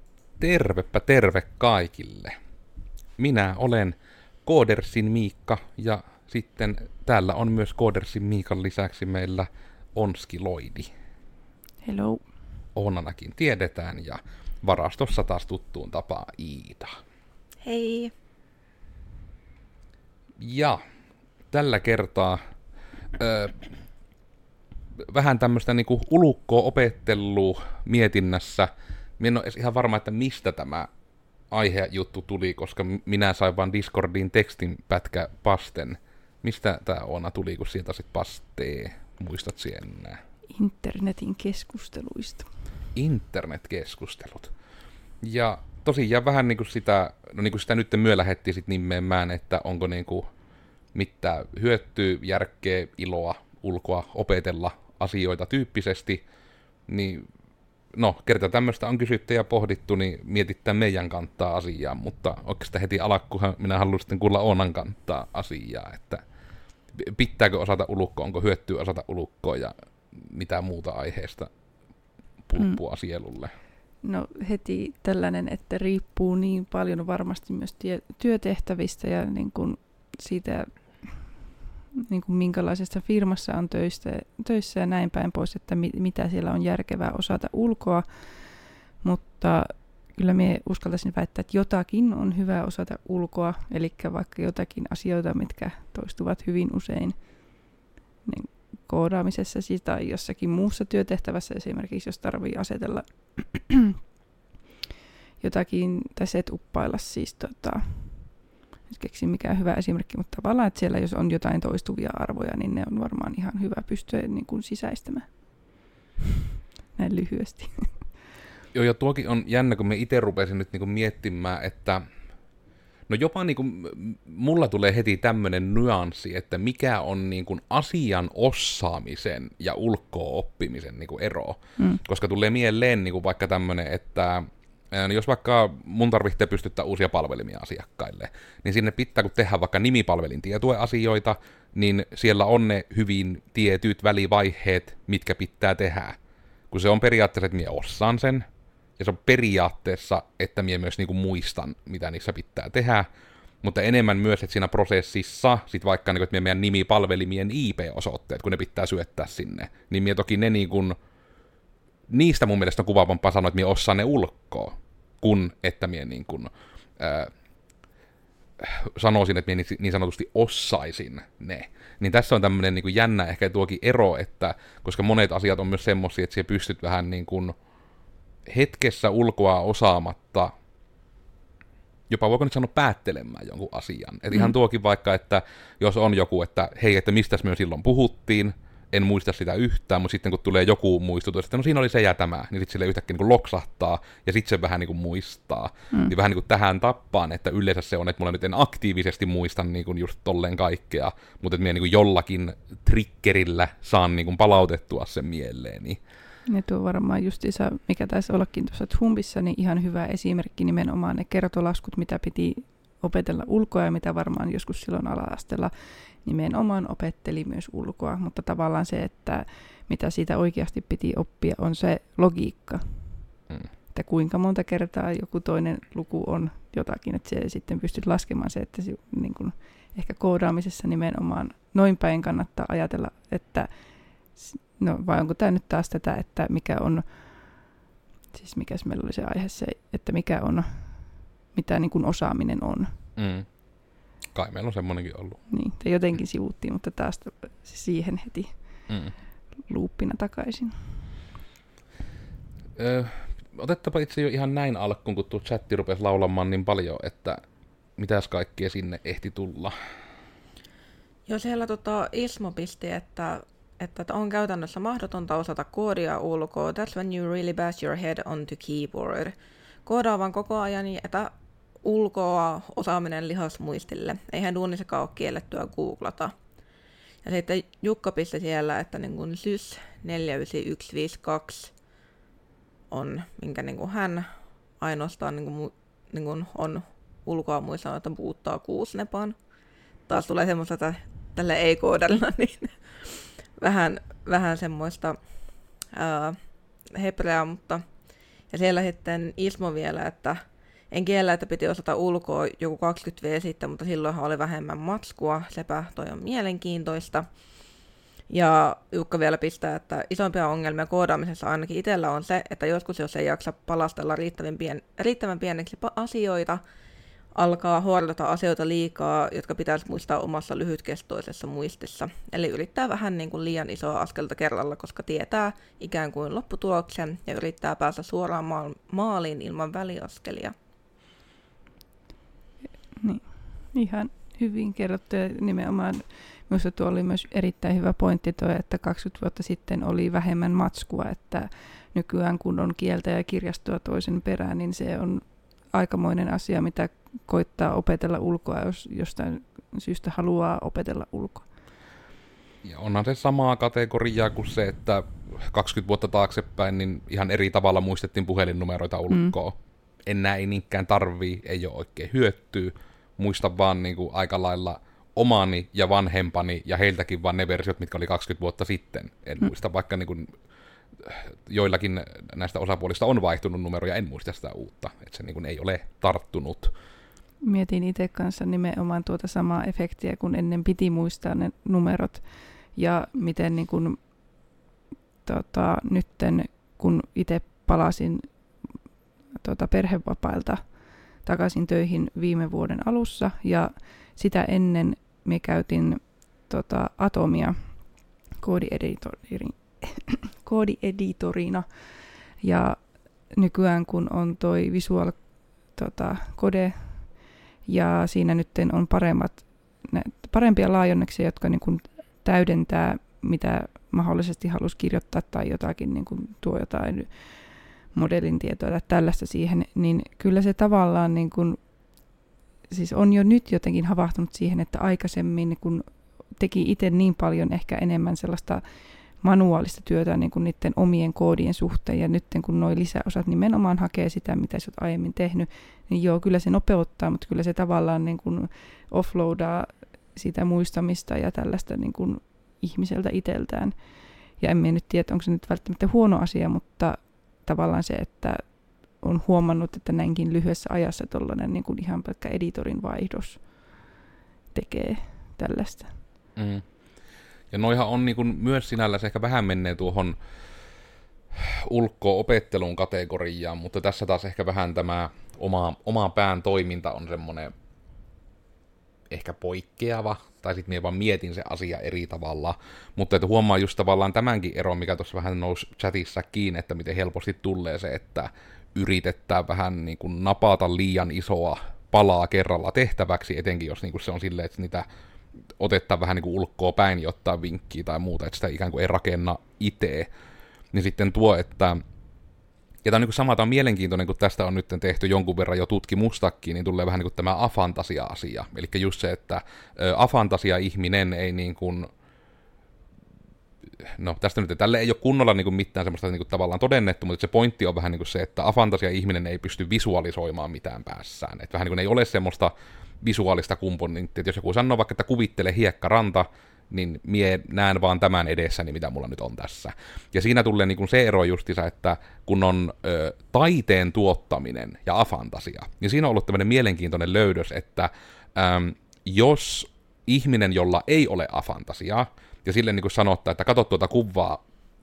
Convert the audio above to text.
tervepä terve kaikille. Minä olen Koodersin Miikka ja sitten täällä on myös Koodersin Miikan lisäksi meillä Onski Loidi. Hello. Onanakin tiedetään ja varastossa taas tuttuun tapaa Iida. Hei. Ja tällä kertaa ö, vähän tämmöistä niinku ulukkoa opettelua mietinnässä. Minä en ole edes ihan varma, että mistä tämä aihejuttu tuli, koska minä sain vain Discordiin tekstin pätkä pasten. Mistä tämä Oona tuli, kun sieltä sit pastee? Muistat enää? Internetin keskusteluista. Internetkeskustelut. Ja tosiaan vähän niin kuin sitä, no niin kuin sitä nyt myö lähetti sit nimeämään, että onko niin kuin mitä hyötyä, järkeä, iloa, ulkoa opetella asioita tyyppisesti, niin no, kerta tämmöistä on kysytty ja pohdittu, niin mietittää meidän kantaa asiaa, mutta oikeastaan heti alakkuhan minä haluan sitten kuulla Oonan kantaa asiaa, että pitääkö osata ulukkoa, onko hyötyä osata ulukkoa ja mitä muuta aiheesta pulppua mm. sielulle. No heti tällainen, että riippuu niin paljon varmasti myös tie- työtehtävistä ja niin kuin siitä, niin kuin minkälaisessa firmassa on töissä, töissä ja näin päin pois, että mi- mitä siellä on järkevää osata ulkoa. Mutta kyllä me uskaltaisin väittää, että jotakin on hyvä osata ulkoa, eli vaikka jotakin asioita, mitkä toistuvat hyvin usein niin koodaamisessa tai jossakin muussa työtehtävässä, esimerkiksi jos tarvii asetella jotakin, tai uppailla siis tota, nyt keksin mikään hyvä esimerkki, mutta tavallaan, että siellä jos on jotain toistuvia arvoja, niin ne on varmaan ihan hyvä pystyä niin kuin sisäistämään. Näin lyhyesti. Joo, ja tuokin on jännä, kun me itse rupesin nyt niin kuin miettimään, että No jopa niin kuin, mulla tulee heti tämmöinen nyanssi, että mikä on niin kuin asian osaamisen ja ulkoa oppimisen niin kuin ero. Mm. Koska tulee mieleen niin kuin vaikka tämmöinen, että jos vaikka mun tarvitsee pystyttää uusia palvelimia asiakkaille, niin sinne pitää, kun tehdään vaikka nimipalvelin tietue asioita, niin siellä on ne hyvin tietyt välivaiheet, mitkä pitää tehdä. Kun se on periaatteessa, että minä osaan sen, ja se on periaatteessa, että minä myös niinku muistan, mitä niissä pitää tehdä, mutta enemmän myös, että siinä prosessissa, sit vaikka niin että meidän nimipalvelimien IP-osoitteet, kun ne pitää syöttää sinne, niin minä toki ne niin kuin, niistä mun mielestä on kuvaavampaa sanoa, että minä osaan ne ulkoa, kun että minä niin kuin, ää, sanoisin, että minä niin, sanotusti osaisin ne. Niin tässä on tämmöinen niin jännä ehkä tuokin ero, että koska monet asiat on myös semmoisia, että siellä pystyt vähän niin kuin, hetkessä ulkoa osaamatta jopa voiko nyt sanoa päättelemään jonkun asian. Et mm. ihan tuokin vaikka, että jos on joku, että hei, että mistä me silloin puhuttiin, en muista sitä yhtään, mutta sitten kun tulee joku muistutus, että no siinä oli se ja tämä, niin sitten sille yhtäkkiä niin loksahtaa, ja sitten se vähän niin kuin muistaa. Mm. Niin vähän niin kuin tähän tappaan, että yleensä se on, että mulla nyt en aktiivisesti muista niin kuin just tolleen kaikkea, mutta että minä niin kuin jollakin triggerillä saan niin kuin palautettua sen mieleeni. Ne tuo varmaan justiinsa, mikä taisi ollakin tuossa Humbissa, niin ihan hyvä esimerkki nimenomaan ne kertolaskut, mitä piti opetella ulkoa ja mitä varmaan joskus silloin ala-asteella nimenomaan opetteli myös ulkoa, mutta tavallaan se, että mitä siitä oikeasti piti oppia, on se logiikka. Mm. Että kuinka monta kertaa joku toinen luku on jotakin, että se sitten pystyt laskemaan se, että se, niin kuin, ehkä koodaamisessa nimenomaan noin päin kannattaa ajatella, että no vai onko tämä nyt taas tätä, että mikä on, siis mikä meillä oli se aihe se, että mikä on, mitä niin kuin osaaminen on. Mm. Kai meillä on semmoinenkin ollut. Niin, te jotenkin sivuttiin, mutta taas siihen heti mm. luuppina takaisin. Ö, otettapa itse jo ihan näin alkuun, kun tuo chatti rupesi laulamaan niin paljon, että mitäs kaikkea sinne ehti tulla. Joo, siellä tota Ismo pisti, että että on käytännössä mahdotonta osata koodia ulkoa. That's when you really bash your head onto keyboard. Koodaavan koko ajan, että ulkoa osaaminen lihasmuistille. Eihän duunissakaan ole kiellettyä googlata. Ja sitten Jukka pisti siellä, että niin kuin sys 49152 on, minkä niin kuin hän ainoastaan niin kuin, niin kuin on ulkoa muistanut, että puuttaa kuusnepan. Taas tulee semmoista, että tälle ei koodella, niin vähän, vähän semmoista ää, hebreaa, mutta Ja siellä sitten Ismo vielä, että en kiellä, että piti osata ulkoa joku 20 V sitten, mutta silloinhan oli vähemmän matskua. Sepä toi on mielenkiintoista. Ja Jukka vielä pistää, että isompia ongelmia koodaamisessa ainakin itsellä on se, että joskus jos ei jaksa palastella riittävän, pien, riittävän pieneksi asioita, alkaa huolata asioita liikaa, jotka pitäisi muistaa omassa lyhytkestoisessa muistissa. Eli yrittää vähän niin kuin liian isoa askelta kerralla, koska tietää ikään kuin lopputuloksen ja yrittää päästä suoraan maaliin ilman väliaskelia. Niin, ihan hyvin kerrottu ja nimenomaan Minusta tuo oli myös erittäin hyvä pointti tuo, että 20 vuotta sitten oli vähemmän matskua, että nykyään kun on kieltä ja kirjastoa toisen perään, niin se on aikamoinen asia, mitä koittaa opetella ulkoa, jos jostain syystä haluaa opetella ulkoa. Ja onhan se samaa kategoriaa kuin se, että 20 vuotta taaksepäin niin ihan eri tavalla muistettiin puhelinnumeroita ulkoa. Mm. Enää ei niinkään tarvii, ei ole oikein hyötyä. Muista vaan niin kuin aika lailla – omani ja vanhempani ja heiltäkin vaan ne versiot, mitkä oli 20 vuotta sitten. En hmm. muista, vaikka niin kuin, joillakin näistä osapuolista on vaihtunut numeroja, en muista sitä uutta. Että se niin kuin ei ole tarttunut. Mietin itse kanssa nimenomaan tuota samaa efektiä, kun ennen piti muistaa ne numerot. Ja miten niin kuin, tota, nytten, kun itse palasin tota, perhevapailta takaisin töihin viime vuoden alussa ja sitä ennen me käytin tota, Atomia koodieditorina. Ja nykyään kun on toi Visual tota, Code ja siinä nyt on paremmat, ne, parempia laajennuksia, jotka niin kuin täydentää, mitä mahdollisesti halusi kirjoittaa tai jotakin, niin kuin tuo jotain modelin tietoa tai tällaista siihen, niin kyllä se tavallaan niin kuin siis on jo nyt jotenkin havahtunut siihen, että aikaisemmin kun teki itse niin paljon ehkä enemmän sellaista manuaalista työtä niin kuin niiden omien koodien suhteen, ja nyt kun nuo lisäosat nimenomaan hakee sitä, mitä sä oot aiemmin tehnyt, niin joo, kyllä se nopeuttaa, mutta kyllä se tavallaan niin kuin offloadaa sitä muistamista ja tällaista niin kuin ihmiseltä itseltään. Ja en nyt tiedä, onko se nyt välttämättä huono asia, mutta tavallaan se, että on huomannut, että näinkin lyhyessä ajassa tuollainen niin kuin ihan pelkkä editorin vaihdos tekee tällaista. Mm. Ja noihan on niin kuin myös sinällänsä ehkä vähän menneet tuohon ulko-opettelun kategoriaan, mutta tässä taas ehkä vähän tämä oma, oma pään toiminta on semmoinen ehkä poikkeava, tai sitten minä vaan mietin se asia eri tavalla, mutta että huomaa just tavallaan tämänkin eron, mikä tuossa vähän nousi chatissa kiinni, että miten helposti tulee se, että yritetään vähän niin kuin napata liian isoa palaa kerralla tehtäväksi, etenkin jos niin kuin se on silleen, että niitä otetaan vähän niin kuin ulkoa päin ja ottaa vinkkiä tai muuta, että sitä ikään kuin ei rakenna itse. Niin sitten tuo, että ja tämä on niin sama, tämä on mielenkiintoinen, kun tästä on nyt tehty jonkun verran jo tutkimustakin, niin tulee vähän niin kuin tämä afantasia-asia. Eli just se, että afantasia-ihminen ei niin kuin, no tästä nyt tälle ei ole kunnolla niin kuin mitään semmoista niin kuin tavallaan todennettu, mutta se pointti on vähän niin kuin se, että afantasia ihminen ei pysty visualisoimaan mitään päässään. Että vähän niin kuin ei ole semmoista visuaalista komponenttia, että jos joku sanoo vaikka, että kuvittele hiekkaranta, niin mie näen vaan tämän edessäni, mitä mulla nyt on tässä. Ja siinä tulee niin kuin se ero justissa, että kun on ö, taiteen tuottaminen ja afantasia, niin siinä on ollut tämmöinen mielenkiintoinen löydös, että äm, jos ihminen, jolla ei ole afantasiaa, ja sille niin sanottaa, että katso tuota kuvaa